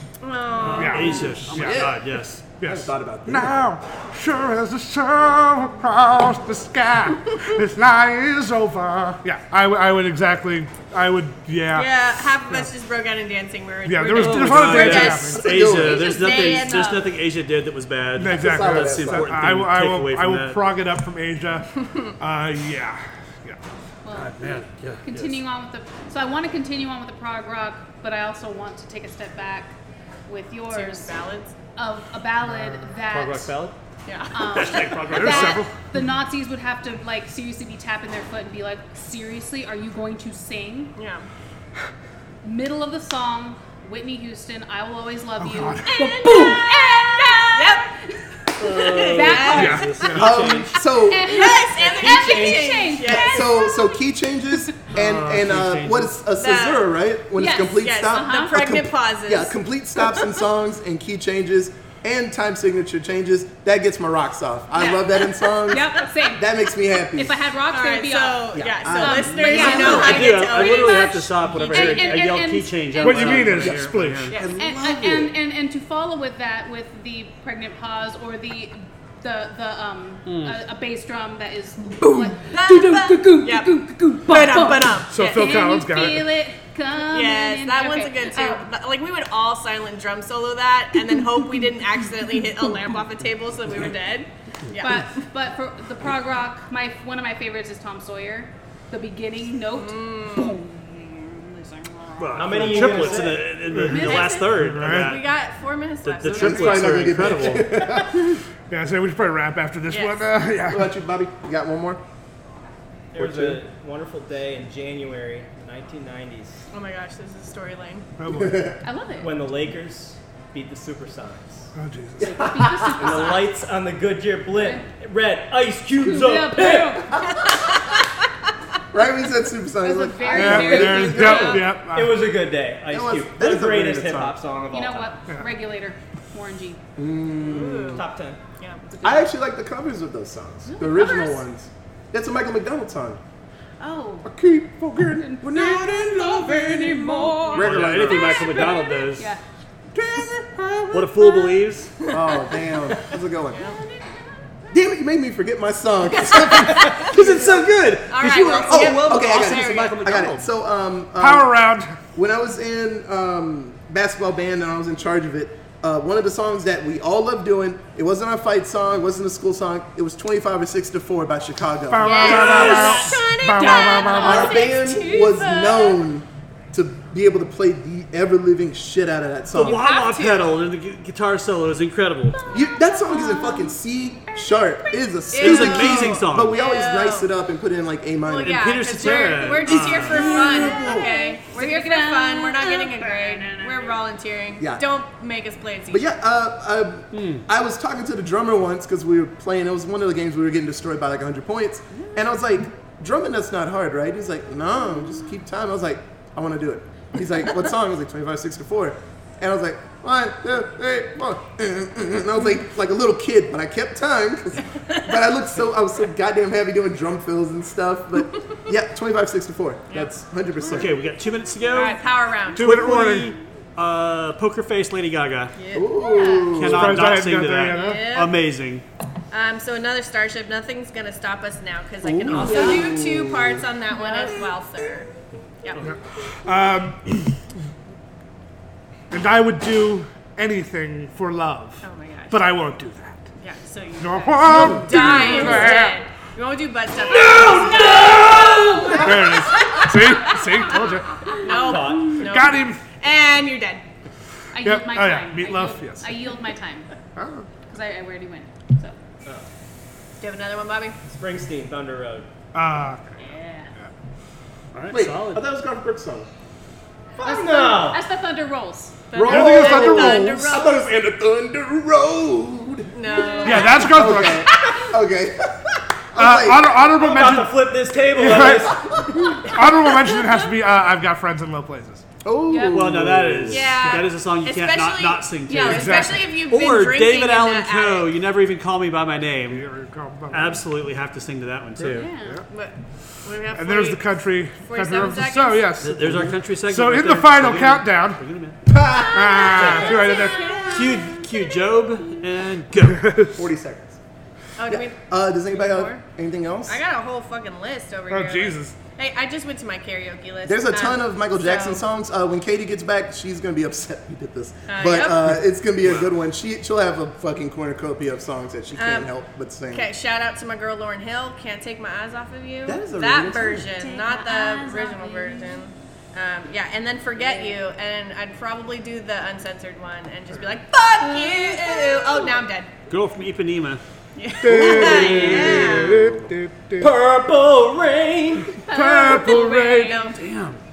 Aw. Yeah. Asia. Oh my Yeah. God, yes. I Yes. thought about that. Now, sure as the sun across the sky, this night is over. Yeah, I, w- I would exactly, I would, yeah. Yeah, half of us just broke out in dancing. We We're Yeah, we're there was- done. there was a lot of We're dancing done. happening. Asia. He's There's just staying nothing. There's uh, up. nothing Asia did that was bad. Exactly. Sorry, That's the that's important I thing will, to I take will, away I from will that. prog it up from Asia. uh, yeah. yeah. Man, yeah, continuing on with the so I want to continue on with the prog rock, but I also want to take a step back with yours There's ballads. of a ballad that Uh, Prog rock ballad. Yeah. Um, that the Nazis would have to like seriously be tapping their foot and be like, seriously, are you going to sing? Yeah. Middle of the song, Whitney Houston, I will always love you. God. Yep. That Yeah. Um, so, Yes, and the key Everything change. changed. Yes. so, so key changes and and uh, what is a caesura, right? When Yes, it's complete yes, stop, uh-huh. The a pregnant pauses. Yeah, complete stops and songs and key changes and time signature changes. That gets my rocks off. I Yeah. love that in songs. Yep, same. That makes me happy. if I had rocks, All they right, would be so off. yeah, Um, so listeners, but yeah, you know I how I to do. get to I Otis. literally much- have to stop whenever I and- hear and- I yell and- key change. and- out What you loud mean is right here. splish. Yes. And, and, and, and, and to follow with that with the pregnant pause or the the the um Hmm. a, a bass drum that is like, Yep. Ba-dum, Ba-dum, ba-dum. So Yes. Phil Can you Collins got it. feel it coming? um, Yes, in? that Okay. one's a good too. Uh, But, like we would all silent drum solo that, and then hope we didn't accidentally hit a lamp off a table so that we were dead. but Yeah. but for the prog rock, my one of my favorites is Tom Sawyer. The beginning note. Boom. How many you gonna triplets in the, in the, in the last third? of Right. we that. got four minutes The, left. the so triplets not are gonna get back. incredible. Yeah, so we should probably wrap after this Yes. one. Uh, yeah. What about you, Bobby? You got one more? There was a wonderful day in January 1990s Oh my gosh, this is a storyline. Oh, boy. I love it. when the Lakers beat the Supersonics. oh Jesus. Beat the super- And the lights on the Goodyear blimp read ice Ah. cubes Yeah, up. boom. Right when you said Super Sonic, That's a like, "Ah." very, Yeah, very there's, good yep, job. yep. It was a good day. Ice That was- Cube, that the is a really greatest good hip hop song. song of You know all what? time. Regulator. Warren G. Top ten. Yeah. I actually like the covers of those songs, the original covers? ones. That's a Michael McDonald song. Oh. I keep forgetting we're not in love anymore. Well, Regular anything Michael McDonald does. Yeah. Tell me What a fool believes. Oh damn, that's a good one. Damn it, you made me forget my song because it's so good. 'Cause right, you were- well, oh, yeah, well, okay, I awesome. got it. There we I got it. So um, um, Uh, Power round. when I was in um, basketball band and I was in charge of it, uh, one of the songs that we all loved doing, it wasn't our fight song, it wasn't a school song, it was 25 or 6 to 4 by Chicago. Power Yes. round. Bow, bow, bow, bow, Our band was known to be able to play the ever living shit out of that The song. wah wah pedal and the gu- guitar solo is incredible. You, that song is in fucking C sharp. It is a It's stupid an amazing key, song. But we always Yeah. nice it up and put it in like A minor. Well, Oh, yeah, Peter 'cause Cetera, We're, we're just uh, here for fun, okay? We're here for fun. fun. We're not getting a grade. We're volunteering. Yeah. Don't make us play it. But yeah, uh, uh, I was talking to the drummer once because we were playing. It was one of the games we were getting destroyed by like 100 points, and I was like, "Drumming, that's not hard, right?" He's like, "No, just keep time." I was like, "I want to do it." He's like, "What song?" I was like, "25, 64," and I was like, "One, two, three, four," and I was like, like a little kid, but I kept time. 'cause- but I looked so I was so goddamn heavy doing drum fills and stuff. But yeah, 25, 64. That's 100. percent Okay, we got two minutes to go. All right, power round. Two-minute Quickly, warning. Uh, poker face, Lady Gaga. Ooh. Cannot Surprised I not haven't sing to got there that. yet, huh? Amazing. Um, so another starship. Nothing's gonna stop us now because I can also do two parts on that one as well, sir. Yep. And I would do anything for love. Oh my gosh. But I won't do that. Yeah. So you No, oh, I won't do die that. instead. You won't do butt stuff. There it is. See? See? Told you. No. No. Got him. And you're dead. I Yep. yield my Oh, yeah. time. Meatloaf, I yield, yes. Oh. I yield my time. Because I, I already win. So, Do you have another one, Bobby? Springsteen, Thunder Road. Uh, yeah. All right, Wait, solid. I thought it was Garth Brooks song. That's, no. the, that's the Thunder Rolls. Roll I think it's on Thunder the Thunder Rolls. Road. I thought it was and the Thunder Road. No. yeah, that's Garth Brooks. Okay. Uh, I was like, honor, honorable I'm about mention. to flip this table. Right. Elvis. honorable mention has to be uh, I've got friends in low places. oh, Yeah. Well, now that is Yeah. that is a song you can't not, Especially- not sing to. Yeah, Exactly. especially if you've been Or drinking in David Allen that Coe, attic. you never even call me by my name. Absolutely. Absolutely have to sing to that one too. Yeah. But we have And there's 40 the country. country 47 references. seconds. So Oh, yes. Th- There's our country segment. So right in the there. final Bring it in. countdown. Bring it in. Ah, see right in there. Cue, cue Job and go. 40 seconds. Oh, do we? Uh, does anybody have More? anything else? I got a whole fucking list over Oh here. Jesus. Hey, I just went to my karaoke list. There's a Um, ton of Michael Jackson so- songs. Uh, when Katie gets back, she's gonna be upset we did this, Uh, but yep. uh, it's gonna be a good one. She she'll have a fucking cornucopia of songs that she can't Um, help but sing. Okay, shout out to my girl Lauren Hill. Can't take my eyes off of you. That is a remix. version, Take not my the eyes off original you. version. Um, yeah, and then forget you, and I'd probably do the uncensored one and just be like, "Fuck you!" Oh, now I'm dead. Girl from Ipanema. yeah. Purple Rain. Purple rain. No.